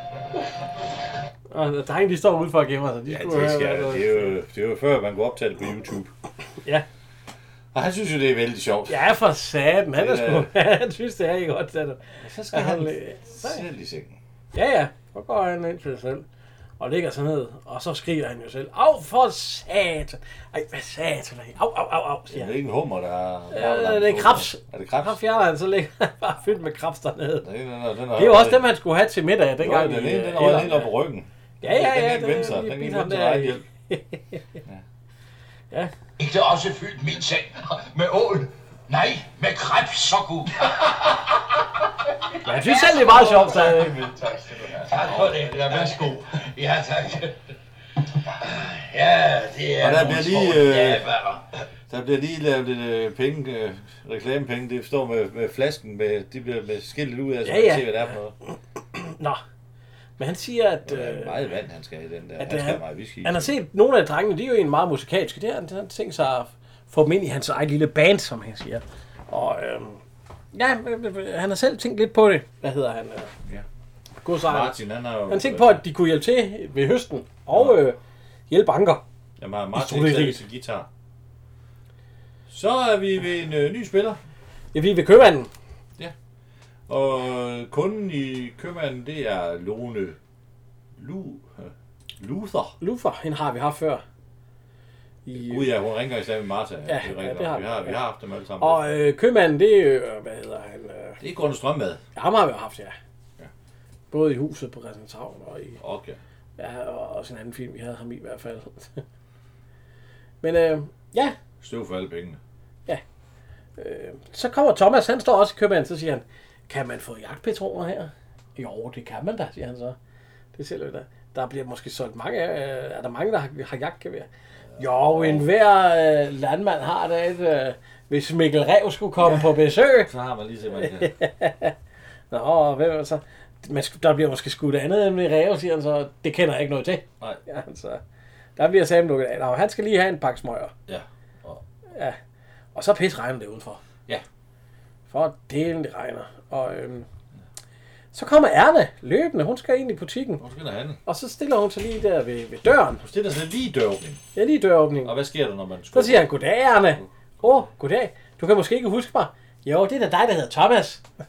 Og drengene, de står udenfor og gemmer sig. De Ja, skulle det, høre, skal, hvad der- det, er jo, det er jo før, man kunne optage det på YouTube. Ja. Og han synes jo, det er vældig sjovt. Ja, for satan. Han, er Det sgu, han synes, det er ikke godt. Det er Så skal Ja, han, han øh, selv i sengen. ja, ja. Så går han ind til sig selv og ligger sig ned, og så skriger han jo selv, Au, for satan! Ej, hvad satan er det? Au, au, au, au, Det siger er han. jo ikke en hummer, der har... Ja, Øh, det er krebs. Er det Så krebs? fjerner han, så ligger han bare fyldt med krebs dernede. Den er, den Det er jo også dem, han skulle have til middag Jo, dengang. den i, ene, øh, den er helt Irland. oppe på ryggen. Ja, ja, Den ja. kan ikke det- vende sig. vi Den kan bilder ikke ham vende sig der egen i- hjælp. Ikke det også fyldt min seng med ål? Nej, med krebs, så gud. Men han synes selv, det er meget sjovt. Så, øh, Tak skal du have. Tak for det. Ja, værsgo. Ja, tak. Ja, det er... Og der nogle bliver lige, små øh, dæver. Der bliver lige lavet lidt øh, penge, øh, reklamepenge. Det står med, med flasken, med, de bliver med skiltet ud af, så Ja, ja. Øh, man kan se, hvad det er for noget. Nå. Men han siger, at... Det Øh, er meget vand, han skal have i den der. at Han skal han, have meget whisky. i. han har set nogle af drengene, de er jo egentlig meget musikalske. Det har han, han tænkt sig at få dem ind i hans eget lille band, som han siger. Og øhm, ja, øh, øh, han har selv tænkt lidt på det. Hvad hedder han? Øh? Ja. God sejr. Martin, han har jo... Han tænkte på, at de kunne hjælpe til ved høsten og øh, hjælpe Anker. Jamen, har I Martin troede ikke ikke taget sin guitar. Så er vi ved en øh, ny spiller. Ja, vi er ved købmanden. Og kunden i købmanden, det er Lone Lu... øh, Luther. Luther, hende har vi haft før. I, Gud ja, hun ringer i slag med Martha. Ja, det er rigtigt. det har vi, vi. har, vi har haft dem alle sammen. Og, og øh, købmanden, det er øh, hvad hedder han? Øh, det er Gordon Strømmad. ham har vi jo haft, ja. Både i huset på Christianshavn og i Okay. Ja, og også en anden film, vi havde ham i i hvert fald. Men øh, ja, Støv for alle pengene. øh, så kommer Thomas, han står også i købmanden, så siger han, kan man få jagtpatroner her? Jo, det kan man da, siger han så. Det sælger vi da. Der bliver måske solgt mange, øh, er der mange, der har, har jagtgevær? Jo, en hver øh, landmand har da et, øh, hvis Mikkel Rev skulle komme ja. på besøg. Så har man lige set, man kan. Nå, og hvem er så? Man, sk- der bliver måske skudt andet end med Rev, siger han så. Det kender jeg ikke noget til. Nej. Ja, altså, der bliver Sam lukket af. Nå, han skal lige have en pakke smøger. Ja. Ja. Og så pis regner det udenfor. Ja. For delen det regner. Og øhm, så kommer Erna løbende. Hun skal ind i butikken. Hun skal der handle. Og så stiller hun sig lige der ved, ved døren. Hun stiller sig lige i døråbningen. Ja, lige i døråbningen. Og hvad sker der, når man Så skubber? siger han, goddag Erna. Åh, oh, goddag. Du kan måske ikke huske mig. Jo, det er da dig, der hedder Thomas.